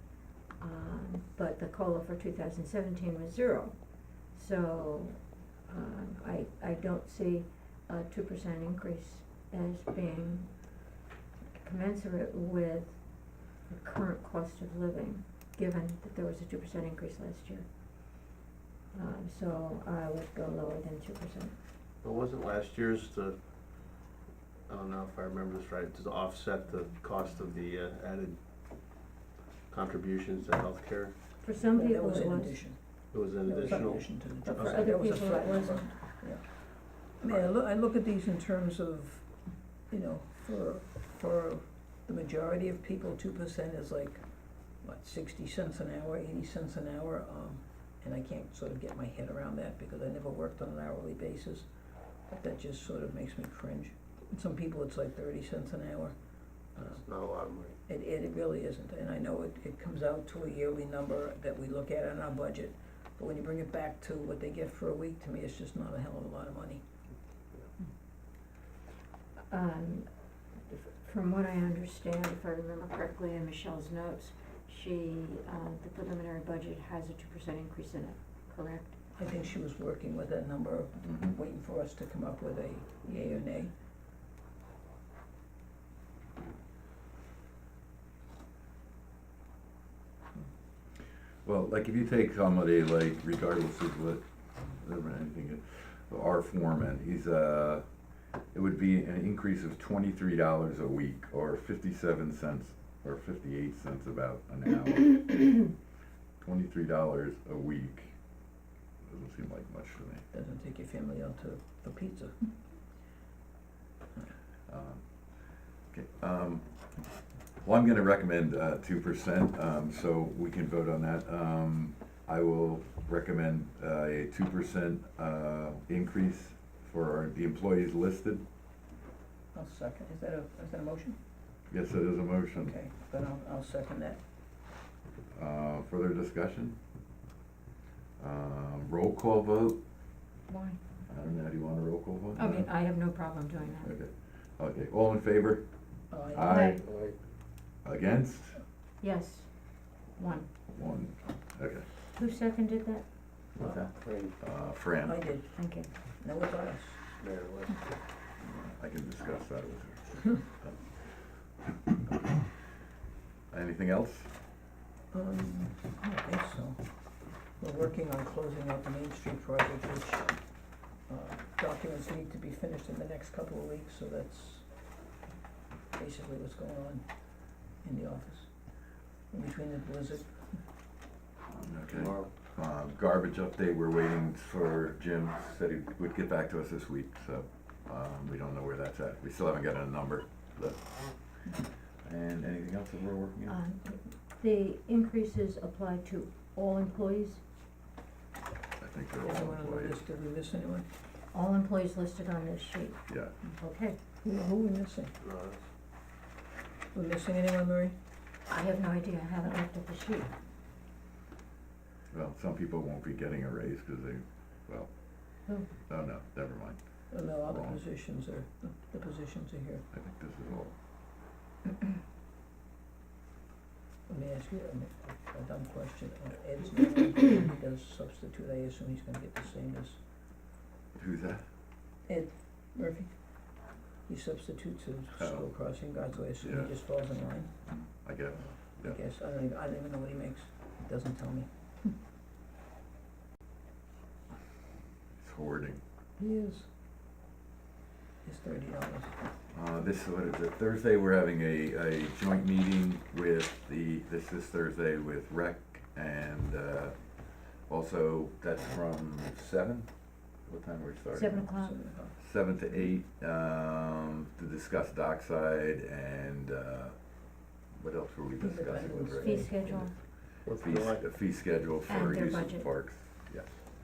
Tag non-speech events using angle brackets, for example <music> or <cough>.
Um, but the COLA for two thousand seventeen was zero. So, um, I, I don't see a two percent increase as being commensurate with the current cost of living, given that there was a two percent increase last year. Um, so I would go lower than two percent. But wasn't last year's the, I don't know if I remember this right, to offset the cost of the uh, added contributions to healthcare? For some That people was it in was. addition. It was an That was in additional, addition to the But job for Okay. site. other That was a people, it flat number. wasn't. I mean, I look, I look at these in terms of, you know, for, for the majority of people, two percent is like, what, sixty cents an hour, eighty cents an hour, um, and I can't sort of get my head around that because I never worked on an hourly basis. But that just sort of makes me cringe. And some people, it's like thirty cents an hour. Um, it's uh, not a lot of money. It, it it really isn't, and I know it, it comes out to a yearly number that we look at in our budget, but when you bring it back to what they get for a week, to me, it's just not a hell of a lot of money. Um, f- from what I understand, if I remember correctly in Michelle's notes, she, uh, the preliminary budget has a two percent increase in it, correct? I think she was working with that number, Mhm. waiting for us to come up with a yay or nay. Well, like if you take somebody like regardless of what, whatever anything, is, our foreman, he's uh it would be an increase of twenty-three dollars a week or fifty-seven cents or fifty-eight cents about an hour. <coughs> Twenty-three dollars a week, doesn't seem like much to me. Doesn't take your family out to, for pizza. Um, Okay, um, well, I'm gonna recommend, uh, two percent, um, so we can vote on that. Um, I will recommend, uh, a two percent, uh, increase for our- the employees listed. I'll second, is that a, is that a motion? Yes, it is a motion. Okay, then I'll, I'll second that. Uh, further discussion? Um, roll call vote? Why? I don't know, do you want a roll call vote? I mean, I have no problem doing that. Okay, okay, all in favor? Uh, Aye. Like, Against? Yes, one. One, okay. Who seconded that? What's that? Rain, Uh, I Fran? did, Thank you. now it's us. Mayor, what? I can discuss that with her. Anything else? Um, I don't think so. We're working on closing out the Main Street project, which, uh, documents need to be finished in the next couple of weeks, so that's basically what's going on in the office. In between the blizzard, Okay. Tomorrow. Uh, Garbage update, we're waiting for Jim, said he would get back to us this week, so um, we don't know where that's at. We still haven't got a number, but. And anything else that we're working on? Um, the increases apply to all employees, I think they're all everyone on the employees, list, did we miss anyone? all employees listed on this sheet. yeah. Okay, Who, who we missing? No, that's- We missing anyone, Murray? I have no idea, I haven't looked at the sheet. Well, some people won't be getting a raise because they, well, Who? oh no, never mind. Oh, No, all the Wrong. positions are, the, the positions are here. I think this is all. Let me ask you a, a dumb question, Uh, Ed's not on, he does substitute, I assume he's gonna get the same as Who's that? Ed Murphy, he substitutes Oh. as school crossing guard, so I assume Yeah. he just falls in line, I guess. I Yeah. guess, I don't even, I don't even know what he makes, He doesn't tell me. It's hoarding. He is. It's thirty dollars, Uh, this, what is it, Thursday, we're having a, a joint meeting with the, this is Thursday with rec and, uh, also, that's from seven? What time we're starting? Seven o'clock, seven dollars. Seven to eight, um, to discuss dockside and, uh, what else were we Fee discussing with schedules. rec? fee schedule What's the Fee, like? s- fee schedule for And their use of budget. parks. uh,